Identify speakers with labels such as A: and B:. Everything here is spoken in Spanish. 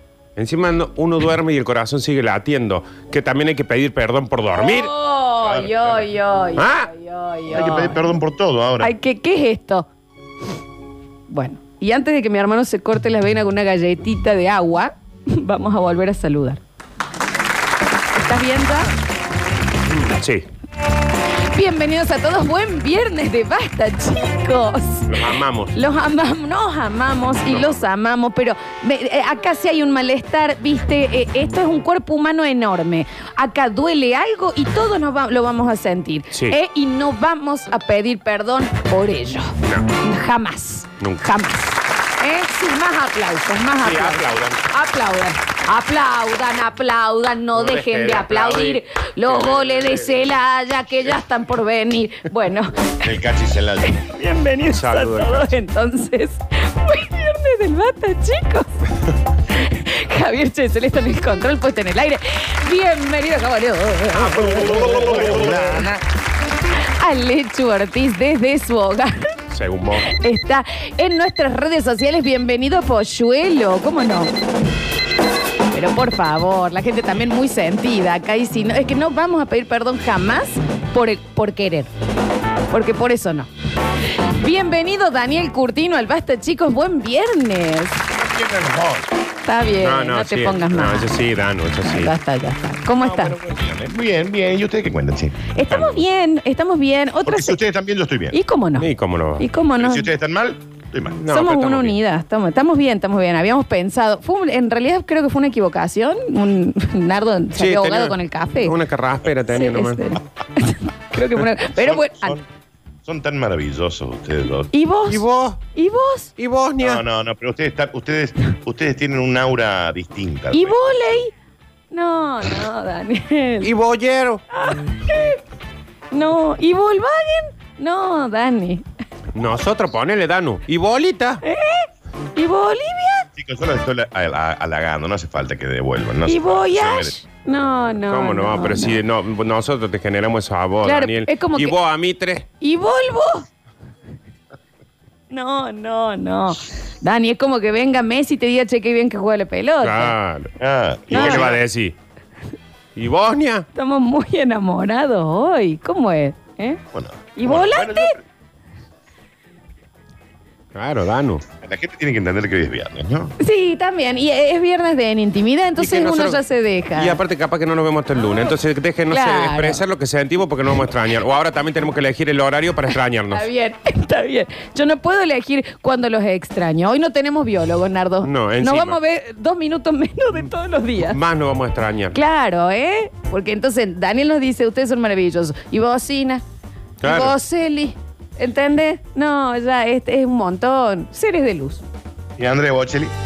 A: Encima no- uno duerme y el corazón sigue latiendo. Que también hay que pedir perdón por dormir.
B: ¡Ay, ay, ay!
A: ¿Ah?
B: ay, ay,
C: Hay que pedir
B: ay.
C: perdón por todo ahora.
B: Ay, ¿qué, ¿Qué es esto? Bueno, y antes de que mi hermano se corte las venas con una galletita de agua, vamos a volver a saludar. ¿Estás viendo?
A: Sí,
B: Bienvenidos a todos, buen viernes de basta, chicos.
A: los amamos.
B: Los amamos, nos amamos y los amamos, pero me- eh, acá sí hay un malestar, viste, eh, esto es un cuerpo humano enorme. Acá duele algo y todos nos va- lo vamos a sentir.
A: Sí.
B: Eh, y no vamos a pedir perdón por ello. Jamás.
A: Nunca.
B: Jamás. Eh, sí, más aplausos, más
A: Sí,
B: aplausos.
A: aplaudan.
B: Aplaudan. Aplaudan, aplaudan, no, dejen de aplaudir los
A: aplaudir.
B: goles de Celaya que ya están por venir. Bueno.
C: El cachi se la
B: Bienvenidos a
A: Saludos,
B: todos entonces. Buen viernes del bata, chicos. Javier Chesel está en el control puesto en el aire. Bienvenido, caballero. Al Lechu Ortiz desde su hogar.
A: Según vos.
B: Está en nuestras redes sociales. Bienvenido, Polluelo. ¿Cómo no? Pero por favor, la gente también muy sentida acá y si no, es que no vamos a pedir perdón jamás por, el- por querer. Porque por eso no. Bienvenido Daniel Curtino al Basta, chicos. Buen viernes. Está bien, no, te
A: sí,
B: pongas
A: no,
B: mal.
A: yo sí, Danu, yo sí.
B: Ya está, ya está. ¿Cómo están?
C: Bien, bien. ¿Y ustedes qué cuentan, sí?
B: estamos bien, estamos bien. Otra
C: Porque si
B: se-
C: ustedes están bien, yo estoy bien.
B: ¿Y cómo no?
A: ¿Y cómo no?
B: ¿Y cómo
C: Pero
B: no?
C: si ustedes están mal, estoy mal.
A: No,
B: Somos
A: pero
B: una
A: estamos bien.
B: unidad, estamos, estamos bien, estamos bien. Habíamos pensado, fue un- en realidad creo que fue una equivocación. Un Nardo se había
A: Sí, tenía
B: ahogado con el café.
A: Una carraspera tenía
B: Sí,
A: nomás.
B: es- creo que fue una- Pero
C: Son-
B: bueno.
C: Son, son tan maravillosos ustedes dos.
B: ¿Y vos?
A: ¿Y vos?
B: ¿Y vos?
A: ¿Y Bosnia?
C: No, no, no, pero ustedes, están- ustedes, ustedes tienen un aura distinta.
B: ¿Y volei? No, no, Daniel.
A: ¿Y Boyero?
B: No. ¿Y Volkswagen? No, Dani.
A: Nosotros ponele, Danu. ¿Y Bolita?
B: Eh, ¿Y Bolivia?
C: Chicos, yo los estoy la- al- a- halagando, no hace falta que devuelvan. No
B: ¿Y
C: hace falta,
B: Voyage? No, no.
A: ¿Cómo no?
B: no.
A: pero si no, nosotros te generamos esa voz,
B: Claro,
A: Daniel.
B: es como
A: ¿Y
B: que-
A: vos a mí tres?
B: ¿Y Volvo? No, no, no. Dani, es como que venga Messi y te diga, che, qué bien que juega la pelota.
A: Claro.
C: Ah,
A: ¿Y
C: y-
A: qué le va a decir? ¿Y Bosnia?
B: Estamos muy enamorados hoy. ¿Cómo es? ¿Eh?
C: bueno,
B: ¿Y
C: bueno,
B: volaste?
C: bueno,
A: Claro, Danu.
C: yo- la gente tiene que entender que hoy es viernes, ¿no?
B: Sí, también. Y es viernes de en intimidad, entonces
A: Y que
B: uno
A: nosotros-
B: ya se deja.
A: Y aparte, capaz que no nos vemos hasta el lunes. Entonces, déjenos
B: Claro.
A: eh, expresar lo que sentimos porque no vamos a extrañar. O ahora también tenemos que elegir el horario para extrañarnos.
B: Está bien, está bien. Yo no puedo elegir cuando los extraño. Hoy no tenemos biólogos, Nardo.
A: No,
B: Nos
A: encima.
B: vamos a ver dos minutos menos de todos los días.
A: Más no vamos a extrañar.
B: Claro, ¿eh? Porque entonces Daniel nos dice, ustedes son maravillosos. Y bocina.
A: Claro.
B: Y boceli. ¿Entendés? No, ya, este es un montón. Seres de luz.
C: Y Andrea Bocelli.